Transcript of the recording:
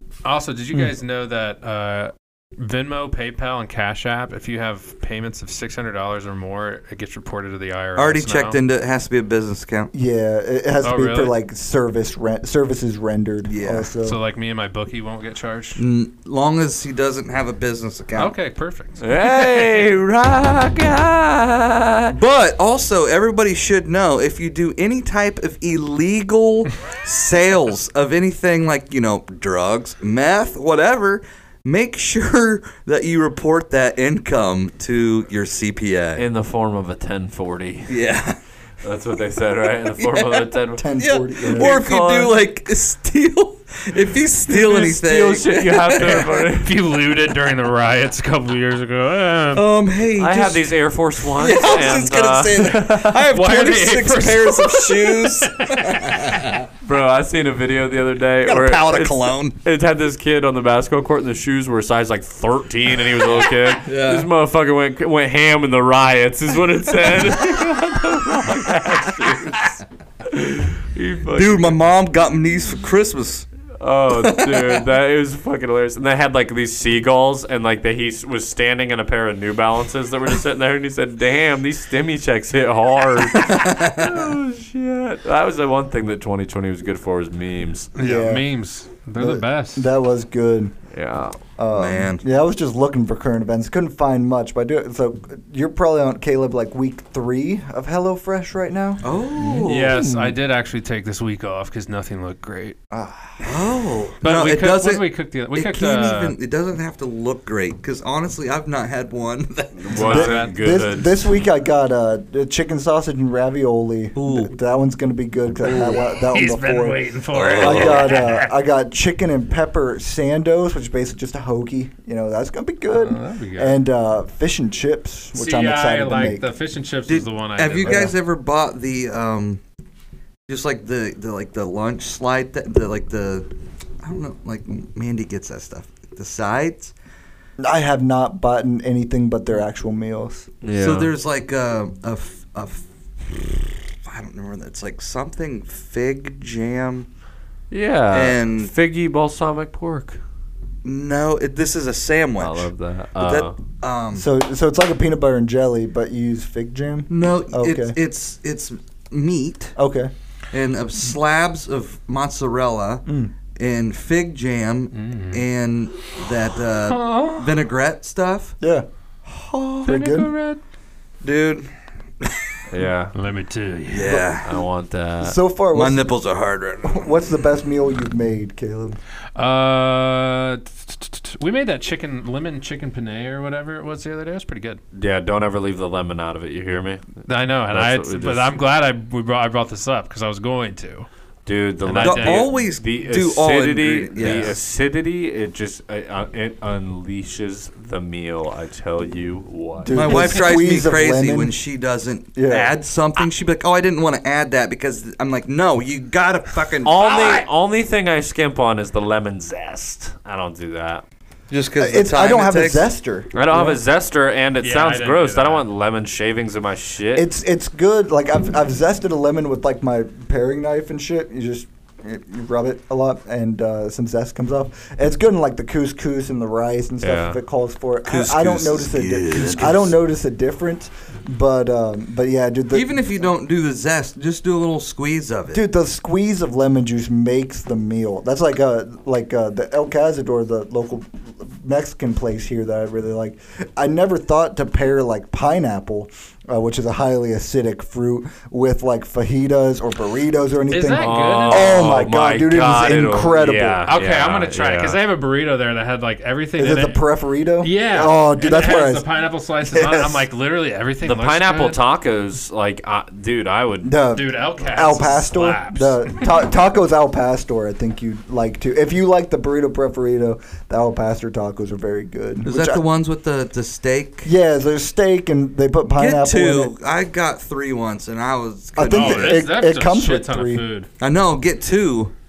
Also, did you Hmm. guys know that uh, Venmo, PayPal, and Cash App, if you have payments of six hundred dollars or more, it gets reported to the IRS. I already now? checked into it. Has to be a business account. yeah. It has to Oh, be for really? like service rent, services rendered. Yeah. Also. So, like me and my bookie won't get charged. Mm. N- long as he doesn't have a business account. Okay, perfect. hey, rock on. But also, everybody should know if you do any type of illegal sales of anything like, you know, drugs, meth, whatever, make sure that you report that income to your CPA. In the form of a 1040. Yeah. That's what they said, right? In the form of a 1040. 1040. Or if you do like steal, if you steal anything. Steal shit you have to report. if you looted during the riots a couple years ago, eh, Um, hey, I just, have these Air Force Ones. I was just and, gonna uh, say that. I have Why are they 26 pairs of shoes. Bro, I seen a video the other day Got a where palette of it's- cologne. It had this kid on the basketball court, and the shoes were a size like 13, and he was a little kid. This motherfucker went went ham in the riots, is what it said. He fucking- Dude, my mom got me these for Christmas. Oh, dude, that is fucking hilarious. And they had like these seagulls, and like that he s- was standing in a pair of New Balances that were just sitting there, and he said, "Damn, these stimmy checks hit hard." oh shit! That was the one thing that 2020 was good for was memes. yeah. memes. They're the best. That was good. Yeah. Man. Yeah, I was just looking for current events. Couldn't find much, but I do. So you're probably on Caleb like week three of HelloFresh right now. Oh. Yes, I did actually take this week off because nothing looked great. Oh, But no, we it cooked- what doesn't. did we cook the- we it cooked, can't uh, even. It doesn't have to look great because honestly, I've not had one. That Wasn't good. This, this week I got uh, the chicken sausage and ravioli. Th- that one's gonna be good 'cause I had wa- that one He's before. been waiting for it. I got uh, I got chicken and pepper sandos, which is basically just a hoagie. You know that's gonna be good. Oh, that'd be good. And uh, fish and chips, which See, I'm I excited to like make. the fish and chips Did- is the one I have did you like. guys ever bought the um, just like the, the like the lunch slide that the like the I don't know like Mandy gets that stuff the sides. I have not bought anything but their actual meals. Yeah. So there's like a a, f- a f- I don't remember that. It's like something fig jam. yeah. And- figgy balsamic pork. No, it, this is a sandwich. I love that. But Uh, that um, So so it's like a peanut butter and jelly, but you use fig jam. no, Okay. Oh. it's it's it's meat Okay. and of slabs of mozzarella Mm. and fig jam and that uh, vinaigrette stuff, Yeah. Pretty good. dude. yeah. Let me tell you. Yeah, I want that. So far, my what's, nipples are hard right now. what's the best meal you've made, Caleb? Uh, t- t- t- we made that chicken lemon chicken penne or whatever it was the other day. It was pretty good. yeah, don't ever leave the lemon out of it. You hear me, I know, and That's I. what we But just- I'm glad I we brought I brought this up because I was going to. dude? The And I lemon. did. Always the do all acidity. ingredient- The yes. acidity. It just uh, uh, it unleashes the meal. I tell you what. Dude. My The wife drives me squeeze of crazy lemon. when she doesn't Yeah. add something. She'd be like, "Oh, I didn't want to add that because I'm like, no, you gotta fucking Only Ah! only thing I skimp on is the lemon zest. I don't do that. just because Uh, It's, I don't have a zester. I don't have a zester, and it Yeah, I sounds didn't gross. do I don't that. want lemon shavings in my shit. It's it's good. Like I've I've zested a lemon with like my paring knife and shit. You just you rub it a lot, and uh, some zest comes off. And it's good in like the couscous and the rice and stuff Yeah. if it calls for it. I, I don't Couscous notice a is di- good. I don't notice a difference, but um, but yeah, dude. The, Even if you don't do the zest, just do a little squeeze of it. Dude, the squeeze of lemon juice makes the meal. That's like uh like uh, the El Cazador, the local Mexican place here that I really like. I never thought to pair like pineapple, uh, which is a highly acidic fruit, with like fajitas or burritos or anything. that good? Oh, my god, dude, God, it it'll- was incredible. yeah. Okay, I'm gonna try it because they yeah. have a burrito there that had like everything. Is in it the Perforito? yeah. Oh, dude, and that's it where I. has the pineapple slices. on it. I'm Yes. like literally everything. the looks pineapple good. tacos. Like, uh, dude, I would. the Dude, El Cas Al Pastor, slaps. the ta- tacos Al Pastor. I think you would like to. If you like the burrito preferito, the Al Pastor tacos are very good. is Which that I- the ones with the, the steak? Yeah, there's steak and they put pineapple Get in two. it. I got three once, and I was. I think Oh, that that's- it- that's it a comes shit with ton three. Of food. I know. Get two.